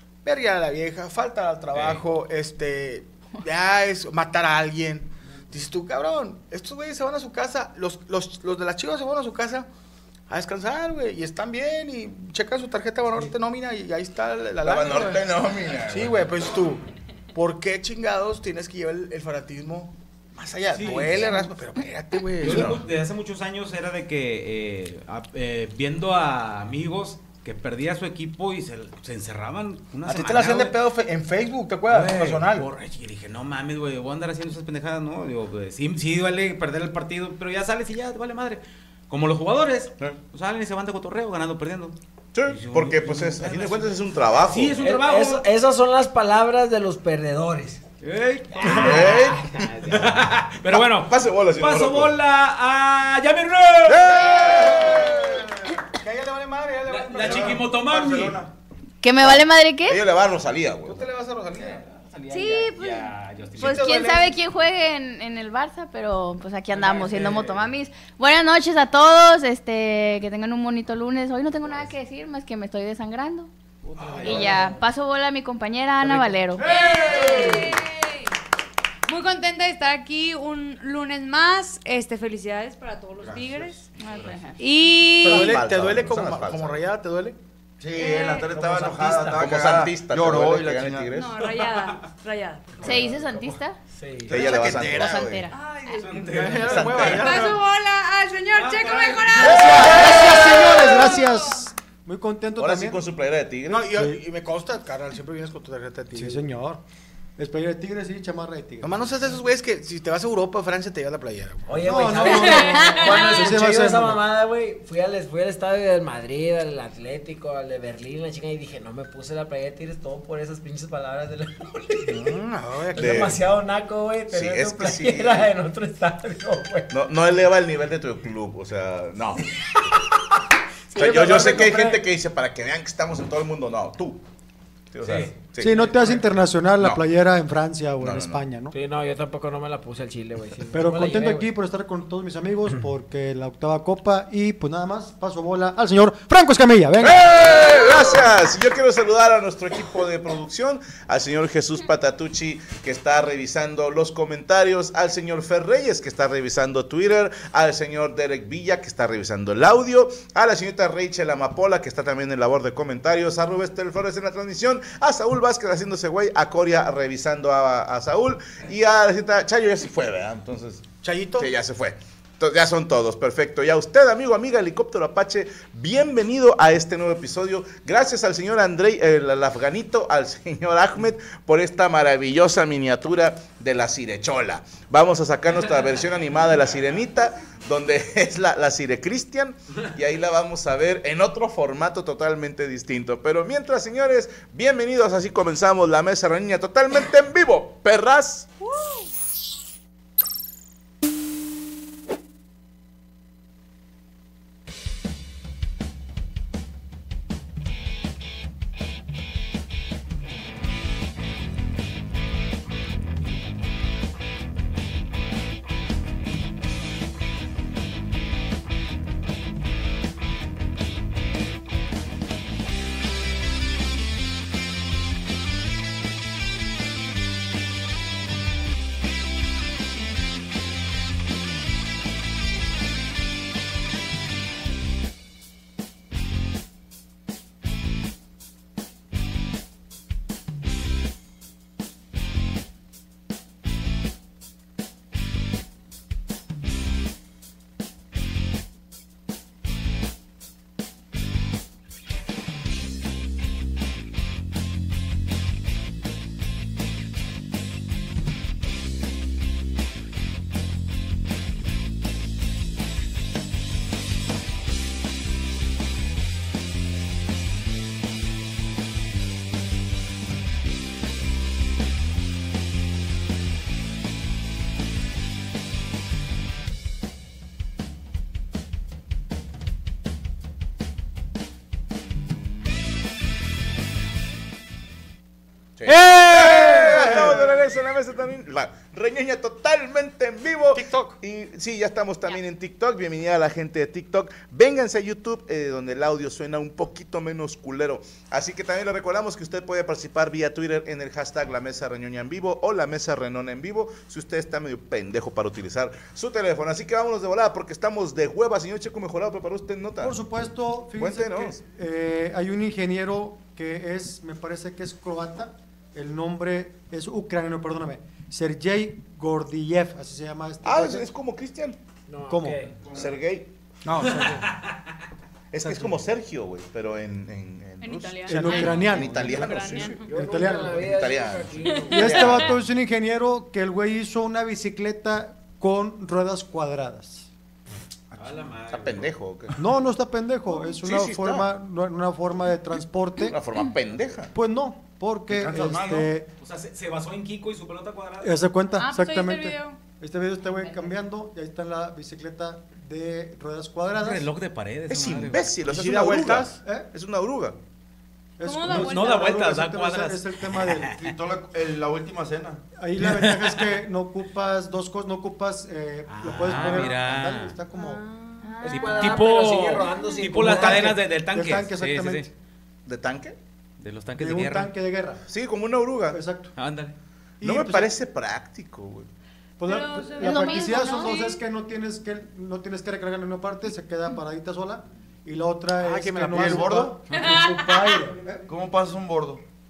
verga a la vieja, falta al trabajo, este, ya es matar a alguien. Dices tú, cabrón, estos güeyes se van a su casa, los, los, los de las chivas se van a su casa a descansar, güey, y están bien, y checan su tarjeta Banorte nómina y ahí está la, la La lana, Banorte güey. pues. nómina. Sí, güey, pues tú, ¿por qué chingados tienes que llevar el, el fanatismo más allá? Sí. Duele, raspa, pero espérate, güey. Yo o de- sea, desde hace muchos años era de que eh, a- eh, viendo a amigos que perdía su equipo y se, se encerraban una A ti semana. te la hacían de güey. pedo fe- en Facebook, ¿te acuerdas? Güey, Personal. por- y dije, no mames, güey, voy a andar haciendo esas pendejadas, ¿no? Digo, pues, sí, sí, vale perder el partido, pero ya sales y ya, vale madre. Como los jugadores, Sí. salen y se van de cotorreo, ganando, o perdiendo. Y Sí, yo- porque yo- pues yo- es, a fin de cuentas es un trabajo. Sí, es un Es- trabajo. E, es- esas son las palabras de los perdedores. Ey. ¿Eh? Pero bueno, Pase bola, señor paso Morocco. bola a Yamir Ruiz. ¡Eh! Que a ella le vale madre, a ella le La, vale la madre. chiquimotomami. ¿Que me vale madre qué? Ella le va a Rosalía, güey. ¿Tú te le vas a Rosalía? Sí, pues- Justin Pues te quién duele. sabe quién juegue en, en el Barça, pero pues aquí andamos siendo motomamis. Buenas noches a todos, este, que tengan un bonito lunes. Hoy no tengo nada que decir más que me estoy desangrando. Y ya, paso bola a mi compañera Ana Valero. Muy contenta de estar aquí un lunes más. Este, felicidades para todos los tigres. Y ¿Te duele, Falsa, te duele güey, como, son las como falsas. rayada? ¿Te duele? Sí, la tele estaba Como enojada, santista. estaba Como cagada. santista, ¿te Lloró duele y que la gane chingada. Tigres? no, rayada, rayada. ¿Se dice santista? Sí. Ella le va a O Santera. güey. santera. Ya no le muevas, ya no le Paso muevas. bola al Ah, señor Checo Mejorado. Gracias, señores, gracias. Muy contento Ahora sí también. con su playera de Tigres. No, y, y me consta, carnal, siempre vienes con tu tarjeta de Sí, tigre. señor. Despedida de tigres y chamarra de tigres. Nomás no seas de esos güeyes que si te vas a Europa o Francia te llevas la playera. güey. Oye, No, güey, no, ¿sabes no, qué? no. Cuando Sí, se sí, echó va a ser, esa no. mamada, güey, fui al, fui al estadio del Madrid, al Atlético, al de Berlín, la chica, y dije, no me puse la playera de Tigres todo por esas pinches palabras de la... Mm, ay, Es aquí- De- demasiado naco, güey, tener Eh, Sí, es tu que sí. playera en otro estadio, güey. No, no eleva el nivel de tu club, o sea, no. O sea, yo, yo sé que hay gente que dice para que vean que estamos en todo el mundo, no, tú. Sí, o sea, Sí. sí. Sí, no te hace internacional la No. playera en Francia o No, no, en no. España, ¿no? Sí, no, yo tampoco no me la puse al Chile, güey. sí, Pero no me la contento llevé, aquí güey. por estar con todos mis amigos porque la octava copa y pues nada más paso bola al señor Franco Escamilla. Venga. ¡Eh! Gracias. Yo quiero saludar a nuestro equipo de producción, al señor Jesús Patatucci que está revisando los comentarios, al señor Fer Reyes que está revisando Twitter, al señor Derek Villa que está revisando el audio, a la señorita Rachel Amapola que está también en labor de comentarios, a Rubén Estel Flores en la transmisión, a Saúl Vázquez haciéndose güey, a Coria revisando a, a Saúl y a la señorita Chayo ya se fue, ¿verdad? Entonces, Chayito. Sí, ya se fue. Entonces, ya son todos, perfecto. Y a usted, amigo, amiga, helicóptero Apache, bienvenido a este nuevo episodio. Gracias al señor Andrei, el, al afganito, al señor Ahmed, por esta maravillosa miniatura de la Cirechola. Vamos a sacar nuestra versión animada de la Sirenita, donde es la, la Cire Cristian, y ahí la vamos a ver en otro formato totalmente distinto. Pero mientras, señores, bienvenidos. Así comenzamos la mesa reñida totalmente en vivo. Perras. ¡Eh! Estamos de regreso en la mesa también. La reñeña totalmente en vivo. TikTok. Y sí, ya estamos también en TikTok. Bienvenida a la gente de TikTok. Vénganse a YouTube, eh, donde el audio suena un poquito menos culero. Así que también le recordamos que usted puede participar vía Twitter en el hashtag La Mesa Reñoña en vivo o La Mesa Renona en vivo, si usted está medio pendejo para utilizar su teléfono. Así que vámonos de volada, porque estamos de hueva. Señor Checo Mejorado, ¿preparó usted nota? Por supuesto, fíjense Cuéntenos. que, eh, hay un ingeniero que es, me parece que es croata, el nombre es ucraniano, perdóname, Sergei Gordiev, así se llama este. Ah, es, cuate. es como Cristian. ¿Cómo? Sergey. No, Sergey. es que es como Sergio, güey, pero en, en, en, En ruso. italiano. En ucraniano. En italiano, sí, sí. Ucraniano. En italiano. En italiano. Y este vato es un ingeniero que el güey hizo una bicicleta con ruedas cuadradas. Está pendejo. ¿o qué? No, no está pendejo, es Sí, una sí está. forma, una forma de transporte. Una forma pendeja. Pues no, porque Alcanzas mal, este, ¿no? O sea, se, se basó en Kiko y su pelota cuadrada. Ya se cuenta, Ah, pues ahí está el exactamente. Este video está güey, cambiando y ahí está la bicicleta de ruedas cuadradas. Un reloj de paredes. Es esa madre, imbécil, o güey. sea, es una oruga. ¿Eh? Es una oruga. Es ¿Cómo da No, no da vueltas? vueltas, da Exactamente, o sea, cuadras. Es el tema del... Gritó la, el- la última cena. Ahí la ventaja es que no ocupas dos cosas, no ocupas... eh, lo puedes Ah, poner... mira. ándale, está como... Ah, Es Tipo- cuadrada, tipo- Ah, pero sigue rodando sin tipo las como cadenas tanque. de- del Del tanque. tanque, Sí, sí, sí. exactamente. ¿De tanque? De los tanques De de, un guerra. tanque de guerra. Sí, como una oruga. Exacto. Ándale. No me parece práctico, güey. Pues la- Pero pues, se la, ve lo practicidad mismo, de ¿no? esos dos es que no tienes que no tienes que recargar en una parte, se queda paradita sola. Y la otra Ah, es que me la no pone el ocupa- bordo. no ocupa aire. ¿Cómo pasas un bordo?